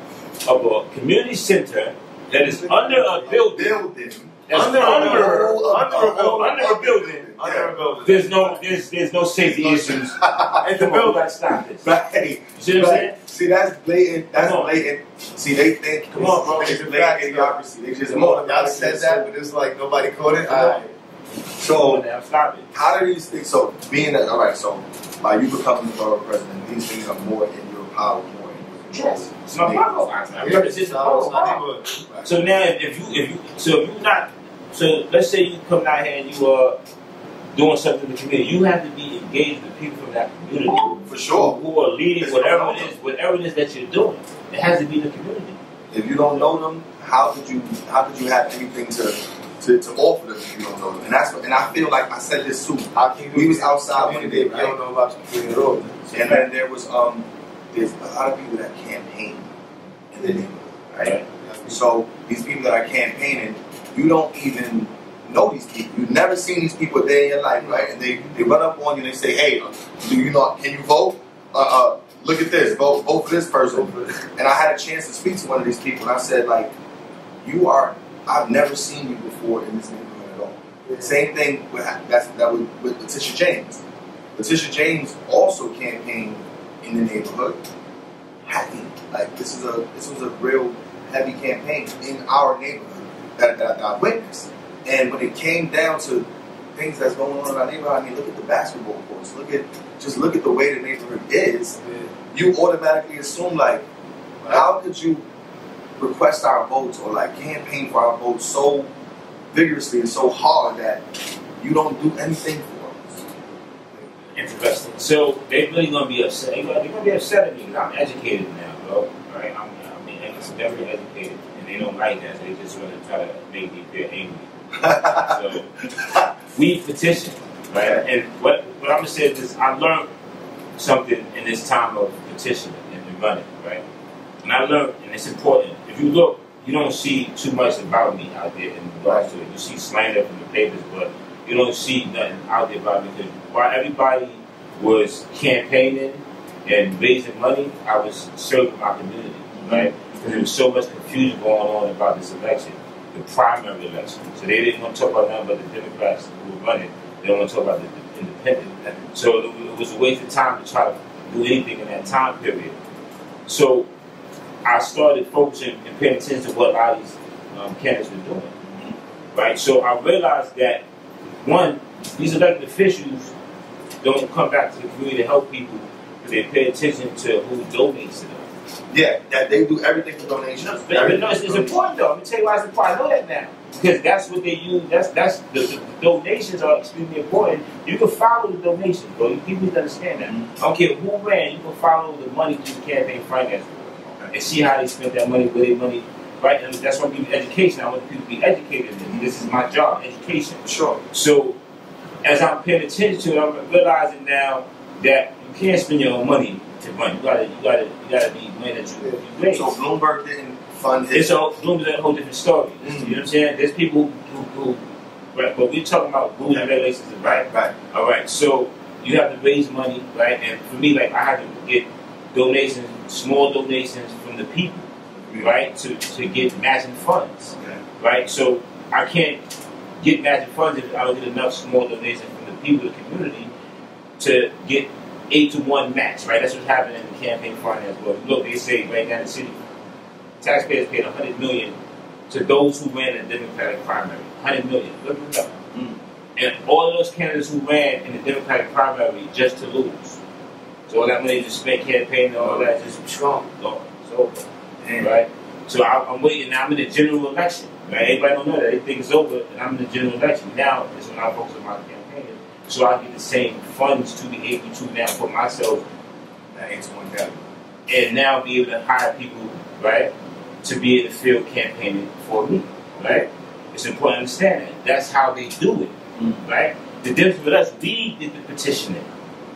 of a community center that is under a building, Building. That's Under a under, building. under, a, under a building, Under a building. there's no, there's, there's no safety issues. And Come on, we gotta stop this. Right. See what I'm saying? See, that's blatant. That's blatant. See, they think. Come on, bro. It's It's blatant facts, idiocracy. They just Come on, y'all said that, but it's like nobody caught it. All right. So, now, stop it. how do these things? So, being that, all right. So, by you becoming the borough president, these things are more in your power, Yes. It's my power. I Yeah, remember this is it's my not- it's power. neighborhood. So now, if you, if you, so if you not, so let's say you come down here and you are doing something in the community, you have to be engaged with people from that community For sure. who are leading It's whatever it is, whatever it is that you're doing. It has to be the community. If you don't know them, how could you? How could you have anything to? To, to offer them if you don't know them, and that's what, and I feel like I said this too. How can you We was outside one day, You don't know about the community at all. And then there was um, there's a lot of people that campaign in the neighborhood, right? So these people that are campaigning, you don't even know these people. You've never seen these people a day in your life, right? And they, they run up on you and they say, "Hey, do you know? Can you vote? Uh, uh, look at this. Vote, vote for this person." And I had a chance to speak to one of these people, and I said, "Like, you are. I've never seen you before in this neighborhood at all." Same thing with that's that with, with Letitia James. Letitia James also campaigned in the neighborhood. Heavy, like this is a this was a real heavy campaign in our neighborhood that, that, that I witnessed. And when it came down to things that's going on in our neighborhood, I mean, look at the basketball courts. Look at just look at the way the neighborhood is. You automatically assume like, how could you request our votes or like campaign for our votes so vigorously and so hard that you don't do anything? Interesting. So they really gonna be upset. They're gonna, they're gonna be upset at me because I'm educated now, bro. Right? I'm, I mean, I'm definitely educated, and they don't like that. So they just want to try to make me feel angry. So we petition, right? And what what I'm gonna say is this: I learned something in this time of petitioning and running, right? And I learned, and it's important. If you look, you don't see too much about me out there in regards to it. You see slander from the papers, but you don't see nothing out there about me. Because while everybody was campaigning and raising money, I was serving my community, right? Because there was so much confusion going on about this election, the primary election. So they didn't want to talk about nothing but the Democrats who were running. They don't want to talk about the, independent. So it, it was a waste of time to try to do anything in that time period. So I started focusing and paying attention to what a lot of these um, candidates were doing. Right? So I realized that, one, these elected officials don't come back to the community to help people, they pay attention to who donates to them. Yeah, that they do everything for donations. No, but, but no, it's, it's important though. Let me tell you why it's important. I know that now because that's what they use. That's that's the, the donations are extremely important. You can follow the donations, bro. People need to understand that. Mhm. I don't care who ran. You can follow the money through the campaign finance board and see how they spent that money, where they money. Right, and that's why I give education. I want people to be educated. in this. Is my job, education. Sure. So, as I'm paying attention to it, I'm realizing now that you can't spend your own money to run. You gotta, you gotta, you gotta be money that you, you raise. So Bloomberg didn't fund It's his. a Bloomberg a whole different story. Mhm. You know what I'm saying? There's people who, who, who right, but we're talking about rules and regulations, right? Right. All right. So you have to raise money, right? And for me, like I have to get donations, small donations from the people, right, to to get matching funds, Okay. right? So I can't get matching funds if I don't get enough small donations from the people, of the community, to get eight to one match, right? That's what's happening in the campaign finance world. Look, they say right now in the city, taxpayers paid 100 million to those who ran in the Democratic primary. 100 million. Look it up. Mm. And all those candidates who ran in the Democratic primary just to lose. So all that money just spent campaigning and all that just Trump. gone. It's over. Right? So I, I'm waiting. Now I'm in the general election. Right? Everybody don't know that. They think it's over, and I'm in the general election. Now is when I focus on my campaign. So I get the same funds to be able to now put myself ain't one guy. and now be able to hire people, right, to be in the field campaigning for me, right? It's important to understand that. That's how they do it, Mm. right? The difference with us, we did the petitioning.